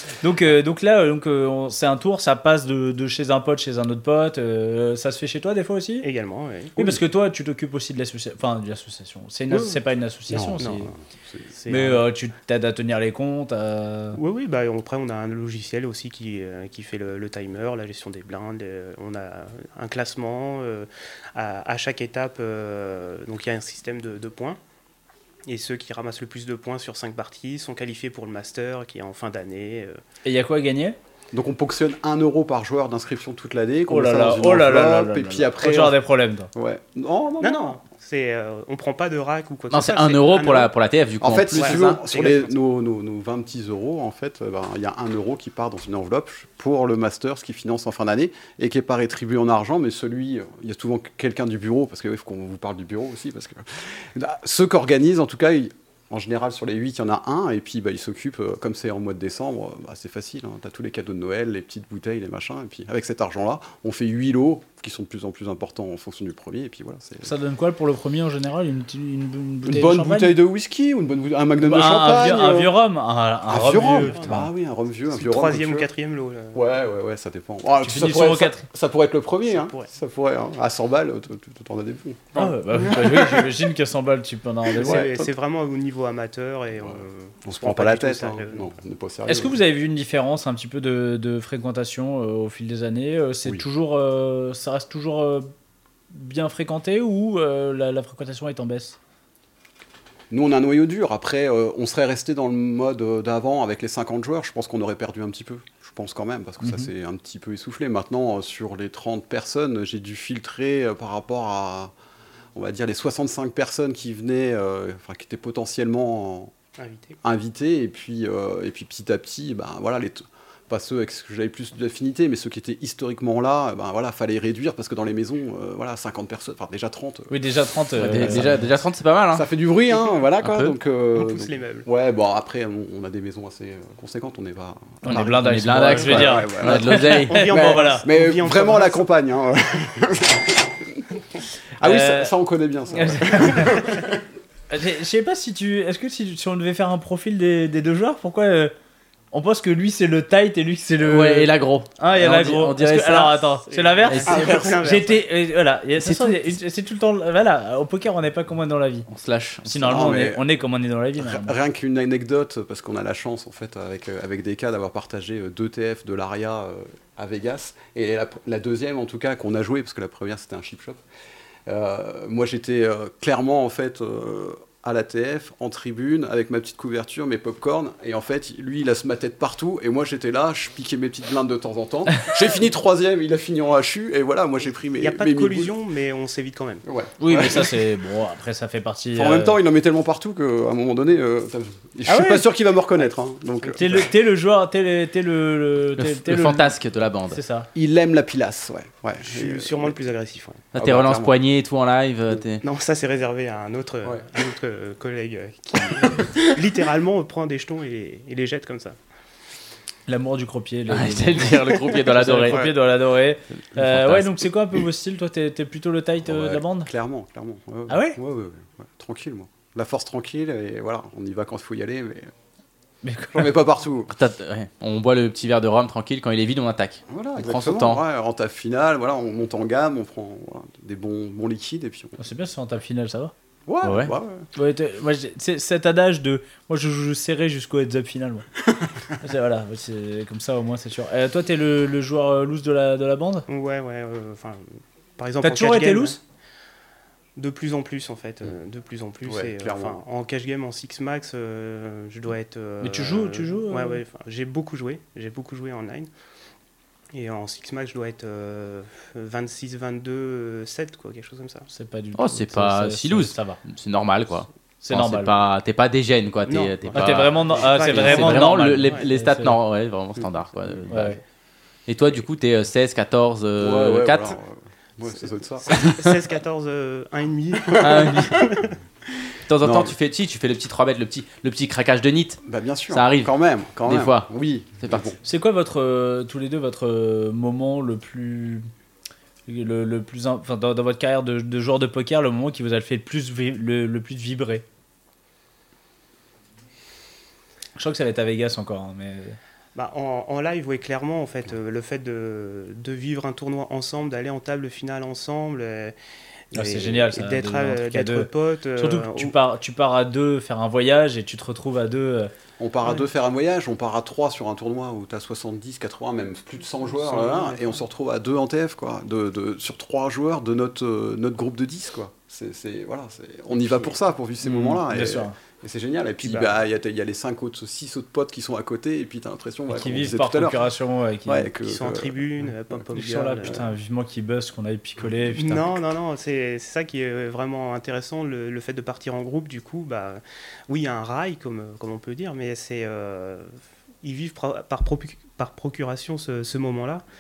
Donc, euh, donc là, euh, donc, euh, on- c'est un tour, ça passe de, de chez un pote, chez un autre pote. euh, ça se fait chez toi des fois aussi Également, ouais. Oui, parce que toi, tu t'occupes aussi de l'association. Enfin, de l'association. C'est une as- Oui. c'est pas une association. Non, c'est- non, non, C'est- Mais euh, tu t'aides à tenir les comptes. à- Oui, oui, bah, après on a un logiciel aussi qui, euh, qui fait le, le timer, la gestion des blindes, euh, on a un classement euh, à, à chaque étape, euh, donc il y a un système de, de points. Et ceux qui ramassent le plus de points sur cinq parties sont qualifiés pour le master qui est en fin d'année. euh. Et il y a quoi à gagner Donc, on ponctionne 1 euro par joueur d'inscription toute l'année. qu'on Oh met là ça là, dans une oh là là là enveloppe, là Et là puis là. après. euh, Faut genre des problèmes, toi. Ouais. Non, non, Non, non, c'est, euh, on prend pas de rack ou quoi que Non, ce c'est soit, 1 euro un pour la, pour la TF, du coup. En fait, si plus, tu c'est veux, ça, euh, sur les- nos, nos- nos 20 petits euros, en fait, euh, ben, il y a un euro qui part dans une enveloppe pour le master, ce qui finance en fin d'année, et qui n'est pas rétribué en argent, mais celui, euh, il y a souvent quelqu'un du bureau, parce qu'il faut qu'on vous parle du bureau aussi, parce que Là, ceux qu'organisent, en tout cas, ils- en général, sur les 8, il y en a un, et puis bah, ils s'occupent, euh, comme c'est en mois de décembre, euh, bah, c'est facile, tu as tous les cadeaux de Noël, les petites bouteilles, les machins, et puis avec cet argent-là, on fait 8 lots, qui sont de plus en plus importants en fonction du premier, et puis voilà, c'est... Ça donne quoi pour le premier en général Une, petite- une- une bouteille Une bonne de champagne bouteille de whisky, ou une bonne bouteille- un magnum Bah, de un, champagne. vieux, un euh, vieux rhum, un, un un rhum vieux rhum. vieux, putain. Bah oui, un rhum vieux, un C'est vieux le rhum. troisième ou monsieur. quatrième lot. là. Ouais, ouais, ouais, ça dépend. Ah, Tu puis finis ça, pourrait, sur ça, quatre. ça pourrait être le premier. Ça hein. pourrait. Ça pourrait. hein. À 100 balles, tu- tu- tu t'en as des bons. Ah, ouais, bah, bah oui, j'imagine que 100 balles, tu peux en avoir des C'est, fois. Ouais. c'est vraiment au niveau amateur et on- Ouais. On se prend prend pas pas du la tout tête. ça, hein. le- Non, on n'est pas sérieux. Est-ce que vous avez vu une différence un petit peu de, de fréquentation euh, au fil des années Euh, C'est Oui. toujours, euh, ça reste toujours euh, bien fréquenté ou euh, la, la fréquentation est en baisse Nous, on a un noyau dur. Après, euh, on serait resté dans le mode euh, d'avant avec les 50 joueurs. Je pense qu'on aurait perdu un petit peu. Je pense quand même, parce que ça Mhm. s'est un petit peu essoufflé. Maintenant, euh, sur les 30 personnes, j'ai dû filtrer euh, par rapport à, on va dire, les 65 personnes qui venaient, euh, enfin, qui étaient potentiellement en- invité. invité et puis euh, et puis petit à petit ben voilà les t- pas ceux avec que j'avais plus d'affinité mais ceux qui étaient historiquement là ben voilà fallait réduire parce que dans les maisons euh, voilà 50 personnes enfin déjà 30 euh, Oui, déjà 30. euh, ça- Dé- Déjà, déjà 30, c'est pas mal. ça Hein. fait du bruit hein voilà quoi peu. donc, euh, on pousse donc- les meubles. ouais bon après on, on a des maisons assez euh, conséquentes on est pas On est blindax, On est blindax, je veux ouais, dire. ouais, ouais, On a de l'oseille. On vit en Mais- province. voilà. mais On vit en vraiment à la province. campagne hein. Ah oui, Euh, ça, ça, on connaît bien ça. ouais. Je sais pas si tu. Est-ce que si, si on devait faire un profil des, des deux joueurs, pourquoi euh, on pense que lui c'est le tight et lui c'est le. Ouais, et l'agro. Ah, il y a on la di- gros. on dirait Est-ce que- ça. Alors attends, c'est Et l'inverse c'est- J'étais. euh, voilà, Il y a- de toute C'est façon, il y a- c'est tout le temps. Voilà, au poker on n'est pas comme on est dans la vie. On se lâche. Si normalement Non, mais- on, est, on est comme on est dans la vie. R- normalement. Rien qu'une anecdote, parce qu'on a la chance en fait avec, euh, avec DK d'avoir partagé euh, deux TF de l'ARIA euh, à Vegas, et la, pr- la deuxième en tout cas qu'on a joué, parce que la première c'était un chip shop. Euh, moi j'étais euh, clairement en fait euh, à la TF, en tribune, avec ma petite couverture, mes popcorn, et en fait lui il a se matait de partout, et moi j'étais là, je piquais mes petites blindes de temps en temps. J'ai fini troisième, il a fini en HU, et voilà, moi j'ai pris mes. Il n'y a pas de mes mille collusion, mais on s'évite quand même. boules. Ouais. Oui, mais ça c'est. Bon, après ça fait partie. Enfin, en euh, même temps, il en met tellement partout qu'à un moment donné, euh, t'as- je suis Ah ouais. pas sûr qu'il va me reconnaître. hein. donc, euh, T'es le, t'es le joueur, t'es le, t'es le, le- Le, t'es- f- t'es le le- fantasque de la bande. C'est ça. Il aime la pilasse, ouais. Euh, ouais. Je suis sûrement le plus agressif. ouais. Ah, Ah Tes bah, relances clairement. poignées et tout en live. euh, t'es- Non, ça c'est réservé à un autre, euh, Ouais. un autre, euh, collègue euh, qui littéralement prend des jetons et les, et les jette comme ça. L'amour du cropier. le- Ah, J'allais le dire, le groupe il doit Le l'adorer. cropier doit l'adorer. Le Euh, ouais, fantasque. donc c'est quoi un peu vos styles Toi, t'es t'es plutôt le tight euh, de la Ouais, bande Clairement, clairement. ouais, Ah ouais ouais, ouais, ouais, ouais. Tranquille, moi. La force tranquille, et voilà, on y va quand il faut y aller, mais Mais on met pas partout. T'as- ouais, On boit le petit verre de rhum tranquille, quand il est vide, on attaque. Voilà, On exactement, prend son temps. ouais, en table finale, voilà, on monte en gamme, on prend voilà, des bons, bons liquides, et puis on... Oh, C'est bien, c'est en table finale, ça va Ouais, Ouais. ouais. Ouais, t'es- moi, j'ai- c'est cet adage de moi je joue serré jusqu'au heads up final. Moi. C'est- voilà, c'est comme ça au moins c'est sûr. Euh, toi t'es le, le joueur euh, loose de la, de la bande Ouais, ouais. euh, Enfin, par exemple. T'as en toujours cash été game, loose De plus en plus en fait, euh, de plus en plus. Ouais, et, euh, clairement. enfin, en cash game, en six max, euh, je dois être. euh, Mais tu joues- tu joues, euh, Ouais, ouais. enfin, J'ai beaucoup joué, j'ai beaucoup joué online. Et en six max, je dois être euh, 26, 22, euh, 7 quoi, quelque chose comme ça. C'est pas du Oh, c'est pas si loose. Ça va. C'est normal quoi. C'est Enfin, normal. Pas... T'es pas dégène quoi. Non. T'es t'es Ah, Ah, pas- t'es vraiment, no- ah, pas c'est bien. C'est vraiment, vraiment normal. le- les, Ouais, les c'est- stats, non, ouais, vraiment standard quoi. Ouais, ouais. Et toi, du coup, t'es euh, 16, 14, euh, 4 voilà, euh, ouais, ça doit être ça. 16, 14, euh, 1,5. Ah, oui. De temps en Non, temps, mais- tu fais, si, tu fais le petit 3 bêtes, le petit, le petit craquage de nit. Bah, bien sûr. Ça arrive. Quand même, quand Des même. fois. Oui. C'est parti. C'est quoi votre euh, tous les deux votre euh, moment le plus le, le plus im- enfin dans, dans votre carrière de, de joueur de poker le moment qui vous a fait le plus vi- le, le plus vibrer Je crois que ça va être à Vegas encore hein, mais Bah, en, en live, oui, clairement, en fait, euh, le fait de, de vivre un tournoi ensemble, d'aller en table finale ensemble. euh, Ah, c'est et- génial, et ça, D'être de- un euh, truc à d'être deux. pote. euh, surtout que tu ou- pars tu pars à deux faire un voyage et tu te retrouves à deux euh, On part à Ouais. deux faire un voyage, on part à trois sur un tournoi où t'as 70, 80, même plus de 100 joueurs, 100, là, ouais. et on se retrouve à deux en TF, quoi, de, de- sur trois joueurs de notre, euh, notre groupe de 10, quoi. C'est, c'est- voilà, c'est- on y va pour ça, pour vivre ces moments-là, Mm, bien et, sûr. et c'est génial. Et puis, Puis, bah, bah, il y, a, il y a les cinq autres, six autres potes qui sont à côté, et puis t'as l'impression, ouais, qui comme on vivent disait par tout à l'heure. procuration ouais, qui Ouais, que- Ils sont en que- tribune, euh, pom pom Ils sont là, girl, euh, putain, vivement qui buzzent, qu'on aille picoler, putain. Non, non, non, c'est c'est ça qui est euh, vraiment intéressant, le, le fait de partir en groupe, du coup, bah, oui, il y a un rail, comme, comme on peut dire, mais c'est... euh, ils vivent pro- par, procu- par procuration ce, ce moment-là,